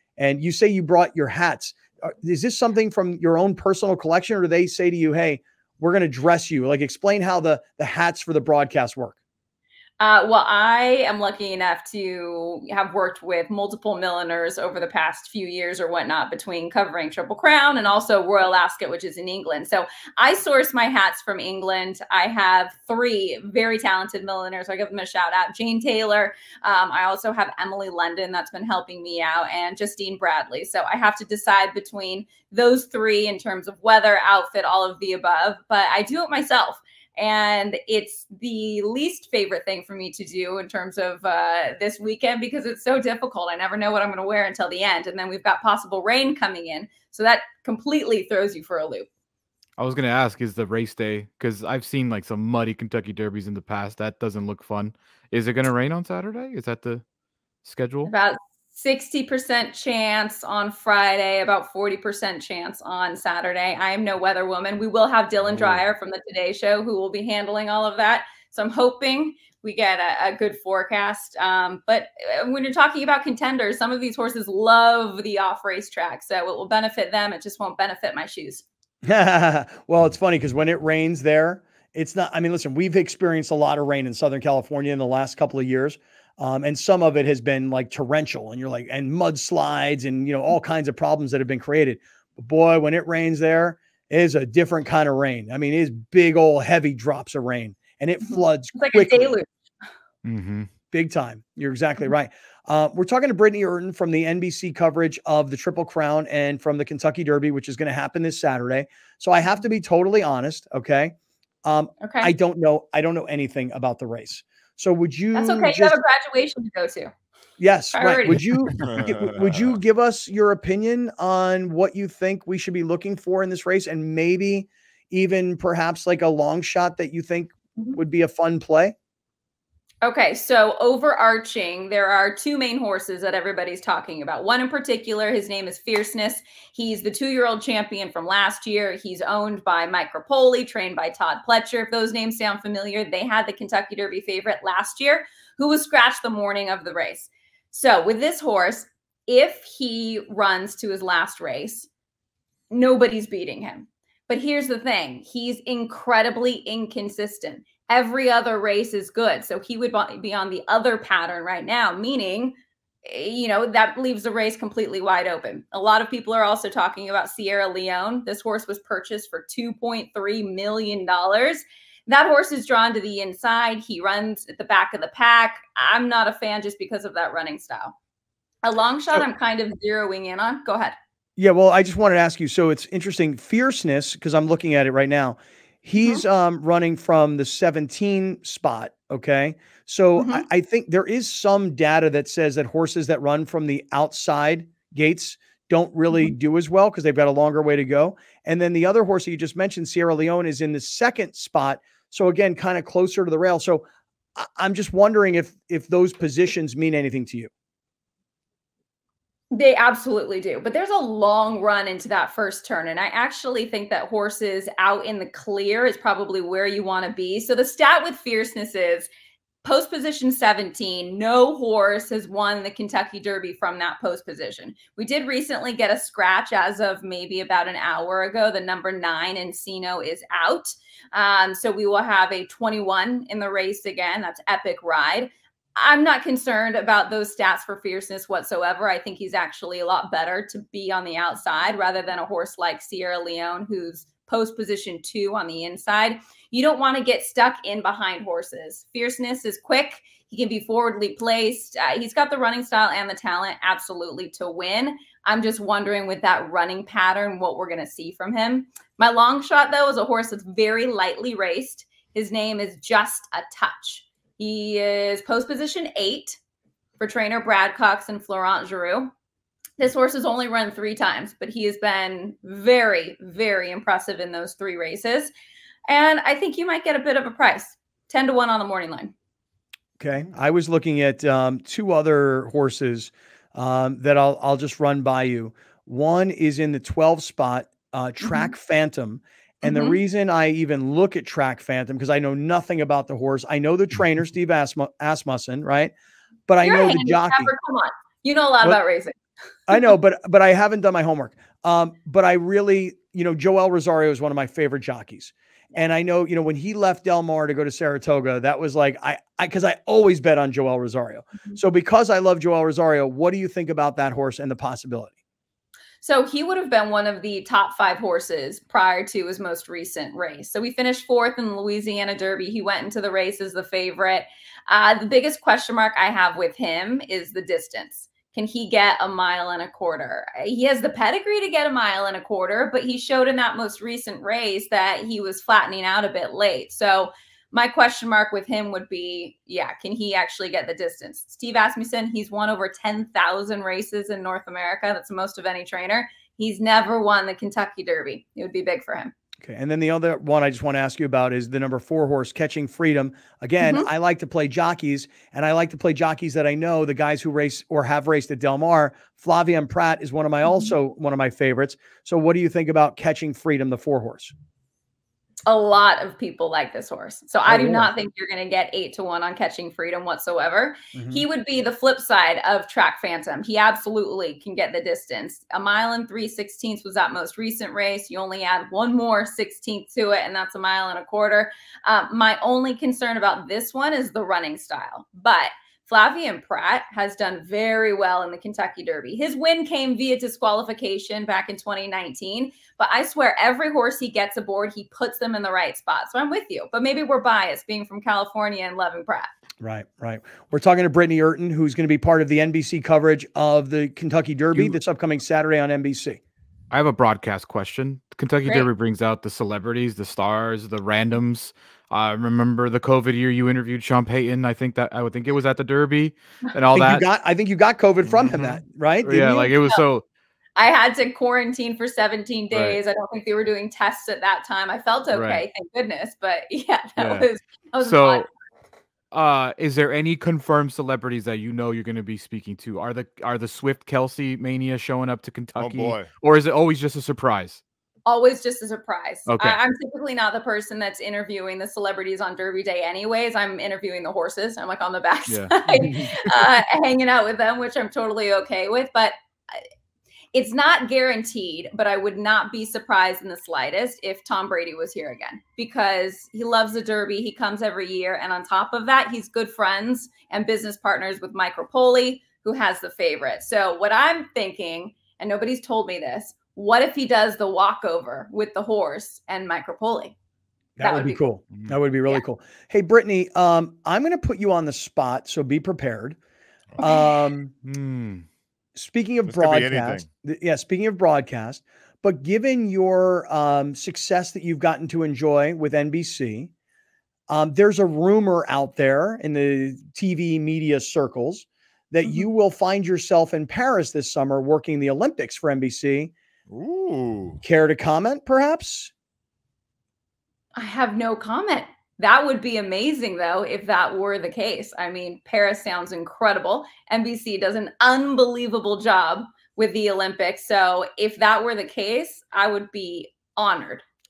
And you say you brought your hats. Uh, is this something from your own personal collection, or do they say to you, "Hey, we're going to dress you"? Like, explain how the the hats for the broadcast work. Uh, well, I am lucky enough to have worked with multiple milliners over the past few years or whatnot between covering Triple Crown and also Royal Ascot, which is in England. So I source my hats from England. I have three very talented milliners. I give them a shout out Jane Taylor. Um, I also have Emily London that's been helping me out and Justine Bradley. So I have to decide between those three in terms of weather, outfit, all of the above, but I do it myself and it's the least favorite thing for me to do in terms of uh, this weekend because it's so difficult. I never know what I'm going to wear until the end, and then we've got possible rain coming in, so that completely throws you for a loop. I was going to ask, is the race day because I've seen like some muddy Kentucky derbies in the past. That doesn't look fun. Is it going to rain on Saturday? Is that the schedule? About 60% chance on Friday, about 40% chance on Saturday. I am no weather woman. We will have Dylan Dreyer from the Today Show who will be handling all of that. So I'm hoping we get a, a good forecast. Um, but uh, when you're talking about contenders, some of these horses love the off race track. So it will benefit them. It just won't benefit my shoes. well, it's funny because when it rains there, it's not. I mean, listen, we've experienced a lot of rain in Southern California in the last couple of years. Um, and some of it has been like torrential and you're like, and mudslides and, you know, all kinds of problems that have been created. But boy, when it rains there, it is a different kind of rain. I mean, it is big old heavy drops of rain and it mm-hmm. floods it's like quickly. a deluge. Mm-hmm. Big time. You're exactly mm-hmm. right. Uh, we're talking to Britney Eurton from the NBC coverage of the Triple Crown and from the Kentucky Derby, which is going to happen this Saturday. So I have to be totally honest. Okay. Um, okay. I don't know. I don't know anything about the race. So would you? That's okay. Just, you have a graduation to go to. Yes, Priority. right. Would you would you give us your opinion on what you think we should be looking for in this race, and maybe even perhaps like a long shot that you think mm-hmm. would be a fun play? Okay, so overarching, there are two main horses that everybody's talking about. One in particular, his name is Fierceness. He's the two year old champion from last year. He's owned by Mike Repole, trained by Todd Pletcher. If those names sound familiar, they had the Kentucky Derby favorite last year, who was scratched the morning of the race. So, with this horse, if he runs to his last race, nobody's beating him. But here's the thing he's incredibly inconsistent every other race is good. So he would be on the other pattern right now, meaning eh, you know, that leaves the race completely wide open. A lot of people are also talking about Sierra Leone. This horse was purchased for $2.3 million. That horse is drawn to the inside. He runs at the back of the pack. I'm not a fan just because of that running style. A long shot, I'm kind of zeroing in on. Go ahead. Yeah, well, I just wanted to ask you. So it's interesting, fierceness, because I'm looking at it right now. He's mm-hmm. um, running from the 17 spot. Okay. So mm-hmm. I, I, think there is some data that says that horses that run from the outside gates don't really mm-hmm. do as well because they've got a longer way to go. And then the other horse that you just mentioned, Sierra Leone, is in the second spot. So again, kind of closer to the rail. So I, I'm just wondering if if those positions mean anything to you. They absolutely do. But there's a long run into that first turn. And I actually think that horses out in the clear is probably where you want to be. So the stat with fierceness is post position 17, no horse has won the Kentucky Derby from that post position. We did recently get a scratch as of maybe about an hour ago. The number nine Encino is out. Um, so we will have a 21 in the race again. That's Epic Ride. I'm not concerned about those stats for fierceness whatsoever. I think he's actually a lot better to be on the outside rather than a horse like Sierra Leone, who's post position two on the inside. You don't want to get stuck in behind horses. Fierceness is quick. He can be forwardly placed. Uh, he's got the running style and the talent absolutely to win. I'm just wondering with that running pattern what we're going to see from him. My long shot, though, is a horse that's very lightly raced. His name is Just a Touch. He is post position eight for trainer Brad Cox and Florent Geroux. This horse has only run three times, but he has been very, very impressive in those three races. And I think you might get a bit of a price 10 to 1 on the morning line. Okay. I was looking at um, two other horses um, that I'll, I'll just run by you. One is in the 12 spot, uh, Track mm-hmm. Phantom. And mm-hmm. the reason I even look at Track Phantom because I know nothing about the horse. I know the trainer mm-hmm. Steve Asm- Asmussen, right? But I You're know the jockey. Come on, you know a lot about racing. I know, but but I haven't done my homework. Um, but I really, you know, Joel Rosario is one of my favorite jockeys. And I know, you know, when he left Del Mar to go to Saratoga, that was like I I because I always bet on Joel Rosario. Mm-hmm. So because I love Joel Rosario, what do you think about that horse and the possibility? So he would have been one of the top five horses prior to his most recent race. So we finished fourth in the Louisiana Derby. He went into the race as the favorite. Uh, the biggest question mark I have with him is the distance. Can he get a mile and a quarter? He has the pedigree to get a mile and a quarter, but he showed in that most recent race that he was flattening out a bit late. So my question mark with him would be, yeah, can he actually get the distance? Steve Asmussen, he's won over 10,000 races in North America. That's the most of any trainer. He's never won the Kentucky Derby. It would be big for him. Okay. And then the other one I just want to ask you about is the number four horse, Catching Freedom. Again, mm-hmm. I like to play jockeys, and I like to play jockeys that I know the guys who race or have raced at Del Mar. Flavien Prat is one of my mm-hmm. also one of my favorites. So, what do you think about Catching Freedom, the four horse? A lot of people like this horse. So I do not think you're going to get eight to one on catching freedom whatsoever. Mm-hmm. He would be the flip side of track phantom. He absolutely can get the distance. A mile and three sixteenths was that most recent race. You only add one more sixteenth to it, and that's a mile and a quarter. Um, my only concern about this one is the running style, but Flavien Prat has done very well in the Kentucky Derby. His win came via disqualification back in 2019, but I swear every horse he gets aboard, he puts them in the right spot. So I'm with you, but maybe we're biased being from California and loving Prat. Right, right. We're talking to Britney Eurton, who's going to be part of the NBC coverage of the Kentucky Derby you, this upcoming Saturday on NBC. I have a broadcast question. Kentucky Great. Derby brings out the celebrities, the stars, the randoms. I remember the COVID year you interviewed Sean Payton. I think that I would think it was at the Derby and all that. You got, I think you got COVID from him. Mm-hmm. That right? Didn't yeah, you? like it was so. I had to quarantine for 17 days. Right. I don't think they were doing tests at that time. I felt okay, right. thank goodness. But yeah, that yeah. was that was so. Uh, is there any confirmed celebrities that you know you're going to be speaking to? Are the are the Swift Kelsey mania showing up to oh, Kentucky, oh or is it always just a surprise? Always just a surprise. Okay. I, am typically not the person that's interviewing the celebrities on Derby Day, anyways. I'm interviewing the horses. I'm like on the backside, yeah. uh, hanging out with them, which I'm totally okay with. But uh, it's not guaranteed, but I would not be surprised in the slightest if Tom Brady was here again because he loves the Derby. He comes every year. And on top of that, he's good friends and business partners with Mike Repole, who has the favorite. So what I'm thinking, and nobody's told me this, what if he does the walkover with the horse and Mike Repole? That, that would, would, be cool. cool. That would be really yeah. cool. Hey, Britney, um, I'm going to put you on the spot, so be prepared. Um, hmm. Speaking of this broadcast, yeah, speaking of broadcast, but given your um, success that you've gotten to enjoy with NBC, um, there's a rumor out there in the TV media circles that mm-hmm. you will find yourself in Paris this summer working the Olympics for NBC. Ooh. Care to comment, perhaps? I have no comment. That would be amazing, though, if that were the case. I mean, Paris sounds incredible. NBC does an unbelievable job with the Olympics. So, if that were the case, I would be honored.